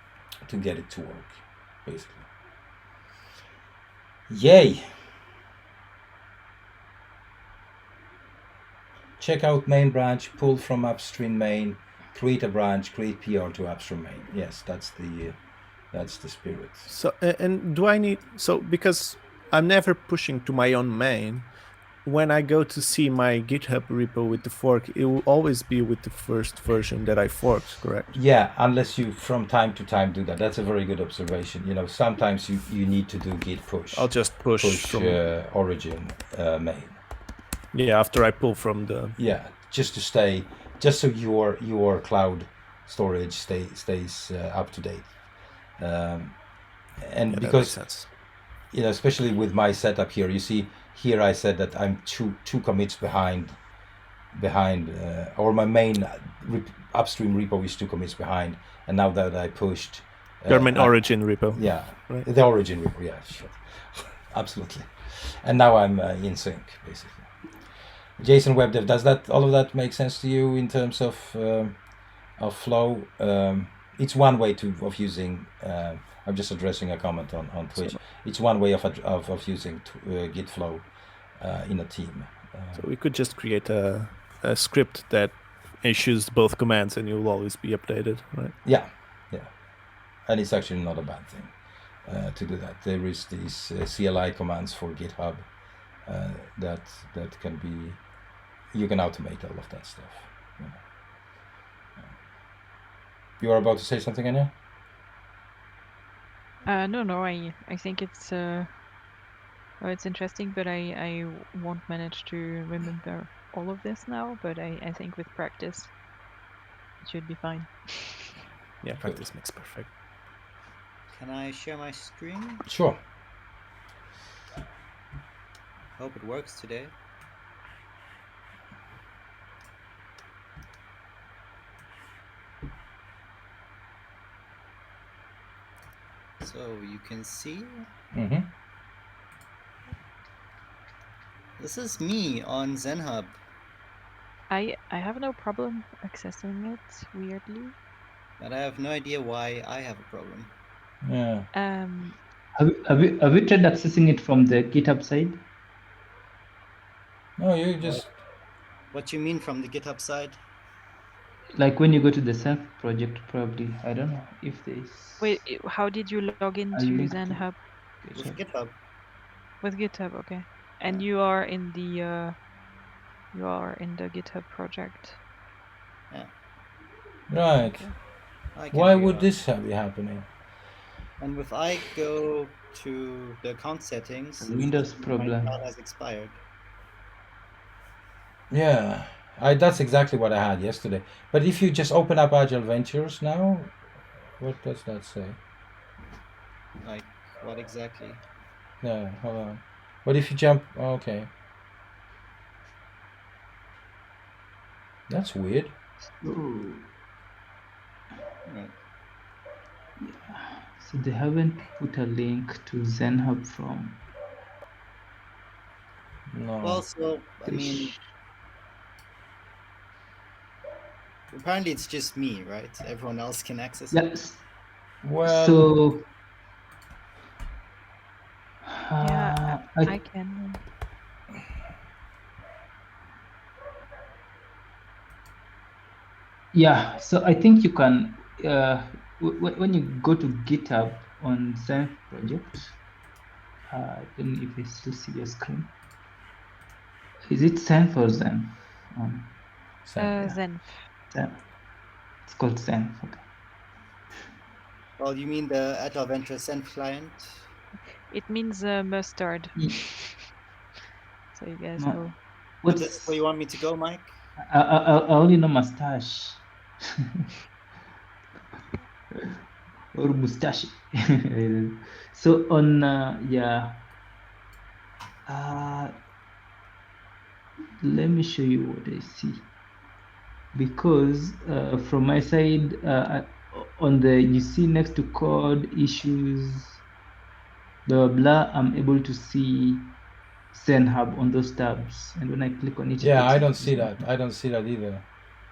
to get it to work, basically. Yay! Check out main branch, pull from upstream main, create a branch, create PR to upstream main. Yes, that's the uh, that's the spirit. So a- and do I need so because I'm never pushing to my own main. When I go to see my GitHub repo with the fork, it will always be with the first version that I forked, correct? Yeah, unless you from time to time do that. That's a very good observation. You know, sometimes you, you need to do git push, I'll just push, push from uh, origin uh, main. yeah after I pull from the Yeah, just to stay, just so your your cloud storage stay, stays uh, up to date. Um, and yeah, that makes because sense. you know, especially with my setup here, you see here I said that I'm two two commits behind, behind, uh, or my main rep, upstream repo is two commits behind, and now that I pushed, uh, Your main I- origin repo. yeah, Right. the origin repo, yeah, sure, absolutely, and now I'm uh, in sync basically. Jason WebDev, does that all of that make sense to you in terms of um of flow? Um, it's one way to of using. Uh, I'm just addressing a comment on on Twitch. It's one way of ad- of, of using t- uh, Git flow uh, in a team. Uh, So we could just create a, a script that issues both commands and you'll always be updated, right? Yeah, yeah, and it's actually not a bad thing uh, to do that. There is these uh, CLI commands for GitHub uh, that that can be you can automate all of that stuff. You, know. You are about to say something, Anya? Uh, no, no, I, I think it's, uh, well, it's interesting, but I, I won't manage to remember all of this now. But I, I think with practice, it should be fine. Yeah, practice makes perfect. Can I share my screen? Sure. Hope it works today. So you can see Mm-hmm. this is me on ZenHub. I, I have no problem accessing it. Weirdly, But I have no idea why I have a problem. Yeah. um, Have, have, you, have you tried accessing it from the GitHub side? No, you just What you mean from the GitHub side? Like when you go to the self project, probably. I don't know if there is. wait, i- how did you log into linked it. ZenHub With GitHub. with GitHub? Okay, and you are in the, uh, you are in the GitHub project. right. I can Why figure would out. this have be happening? And if I go to the account settings, it Windows says my problem. trial has expired. Yeah, I that's exactly what I had yesterday. But if you just open up Agile Ventures now, what does that say? Like what exactly? No, hold on. But if you jump, oh, okay. That's weird. Oh, Right. so they haven't put a link to ZenHub from. No. Well, so I mean, apparently it's just me, right? Everyone else can access it. Yes. Well, so. Yeah, Uh, I, I can. Yeah, so I think you can uh, w- w- when you go to GitHub on Zen project. Uh, I don't know if I still see your screen. Is it Zen for Zen? Um, so- Uh, Zenf. Zen. It's called Zen. Okay. Well, you mean the Agile Venture Send client? It means uh, mustard. Ye- So you guys Ma- know. Is this What's where you want me to go, Mike? I, I, I I only know mustache. or mustache. so on uh, yeah. Uh, let me show you what I see. Because uh, from my side, uh, I- on the you see next to code issues, blah blah blah. I'm able to see Zen Hub on those tabs, and when I click on it, it yeah, takes I me don't to see Zen that. Hub. I don't see that either.